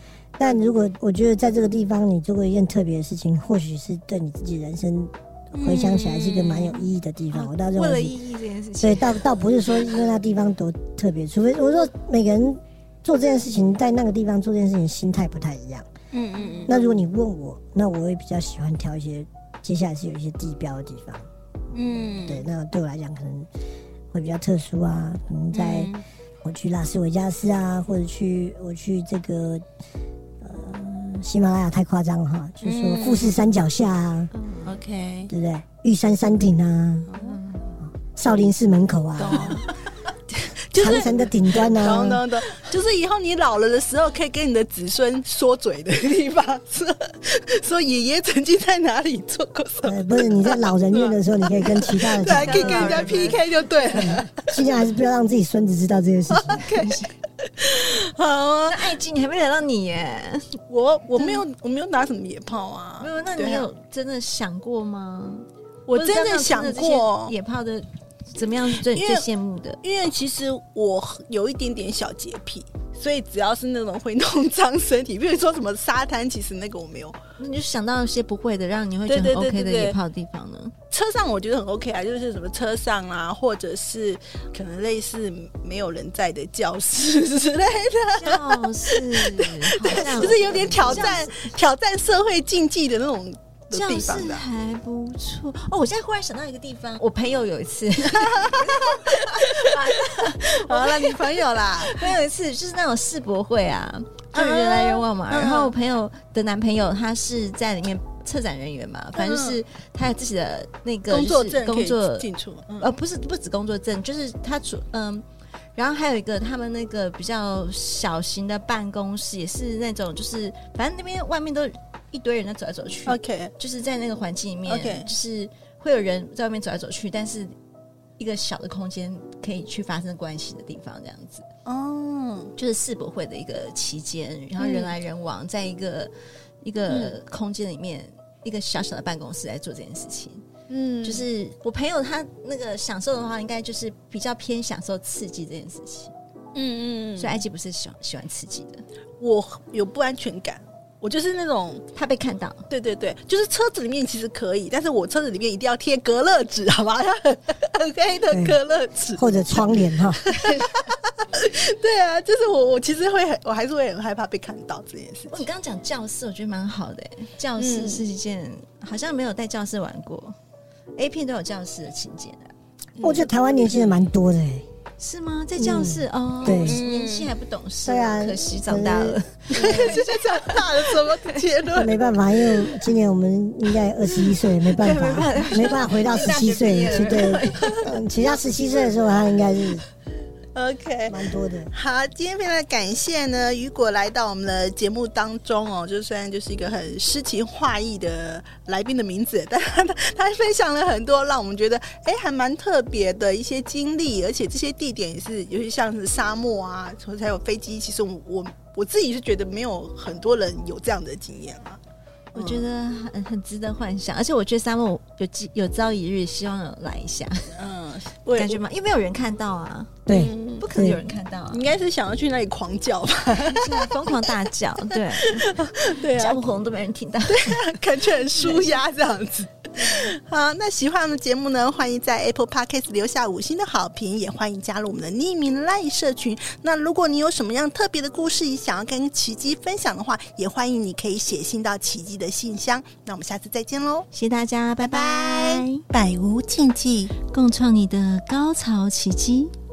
但如果我觉得在这个地方你做过一件特别的事情，或许是对你自己人生回想起来是一个蛮有意义的地嗯方。我倒认为为了是意义这件事所情，以倒倒不是说因为那地方多特别，除非我说每个人做这件事情，在那个地方做这件事情心态不太一样。嗯嗯那如果你问我，那我会比较喜欢挑一些接下来是有一些地标的地方。嗯对，那对我来讲可能会比较特殊啊，可能在嗯我去拉斯维加斯啊，或者去我去这个呃喜马拉雅太夸张了哈，就是嗯说富士山脚下啊， ，OK，对不对？玉山山顶啊，嗯少林寺门口啊。就是长城的顶端啊呢、懂懂懂，就是以后你老了的时候，可以跟你的子孙说嘴的地方，说说爷爷曾经在哪里做过什么，呃，不是你在老人院的时候，你可以跟其他的对，啊可以亲跟人家 PK 就嗯对了。尽量还是不要让自己孙子知道这件事情。好啊，那爱姬你还没聊到你耶， 我我没有我没有拿什么野炮啊，没有？那对你啊有真的想过吗？我或者真刚的刚想这些过，野炮的怎么样是最因最为羡慕的？因为其实我有一点点小洁癖，所以只要是那种会弄脏身体，比如说什么沙滩，其实那个我没有。你就想到一些不会的，让你会觉得对很对对 OK 的对对野炮地方呢？车上我觉得很 OK 啊，就是什么车上啊，或者是可能类似没有人在的教室之类的，就是好像就是有点挑战挑战社会禁忌的那种的教地室方的。还不错哦。我现在忽然想到一个地方，我朋友有一次， 好了，你朋 友啦，朋友有一次就是那种世博会啊，就人来人往嘛。嗯然后我朋友的男朋友他是在里面策展人员嘛，反正就是他有自己的那个工作就是证可嗯工以作进出，嗯呃，不是不止工作证，就是他主嗯，然后还有一个他们那个比较小型的办公室，也是那种就是反正那边外面都一堆人在走来走去，OK，就是在那个环境里面 OK 就是会有人在外面走来走去，但是一个小的空间可以去发生关系的地方，这样子哦，嗯就是世博会的一个期间，然后人来人往，在一个一个空间里面。一个小小的办公室来做这件事情，嗯就是我朋友他那个享受的话，应该就是比较偏享受刺激这件事情。嗯嗯所以埃及不是喜欢喜欢刺激的，我有不安全感，我就是那种他被看到，对对对，就是车子里面其实可以，但是我车子里面一定要贴隔热纸，好吧？ 很黑的对隔热纸。或者窗帘哈，对啊，就是我我其实会很，我还是会很害怕被看到这件事我哦情。你刚刚讲教室，我觉得蛮好的、欸。教室嗯是一件、好像没有在教室玩过，A 片都有教室的情节的，我觉得台湾年轻人蛮多的、欸，是吗？在教室、哦，对年轻还不懂事，对啊可惜长大了。现在长大了，什么结论？没办法，因为今年我们应该二十一岁，没办法，没办法回到十七岁大学去毕业对。嗯，其他十七岁的时候，他应该是 OK，蛮多的。好，今天非常感谢呢，雨果来到我们的节目当中哦。就虽然就是一个很诗情画意的来宾的名字，但他他分享了很多让我们觉得哎还蛮特别的一些经历，而且这些地点也是，尤其像是沙漠啊，或者还有飞机，其实我我我自己是觉得没有很多人有这样的经验啊。我觉得很很值得幻想，而且我觉得沙漠有机有朝一日希望有来一下，嗯，我也感觉嘛，因为没有人看到啊，嗯对，不可能有人看到啊你，应该是想要去那里狂叫吧？疯狂 大叫， 对，对啊叫，不红都没人听到。感觉很舒压这样子。好，那喜欢我们的节目呢，欢迎在 Apple Podcast 留下五星的好评，也欢迎加入我们的匿名赖社群。那如果你有什么样特别的故事，想要跟奇迹分享的话，也欢迎你可以写信到奇迹的信箱。那我们下次再见喽。谢谢大家，拜拜，百无禁忌，共创你的高潮奇迹。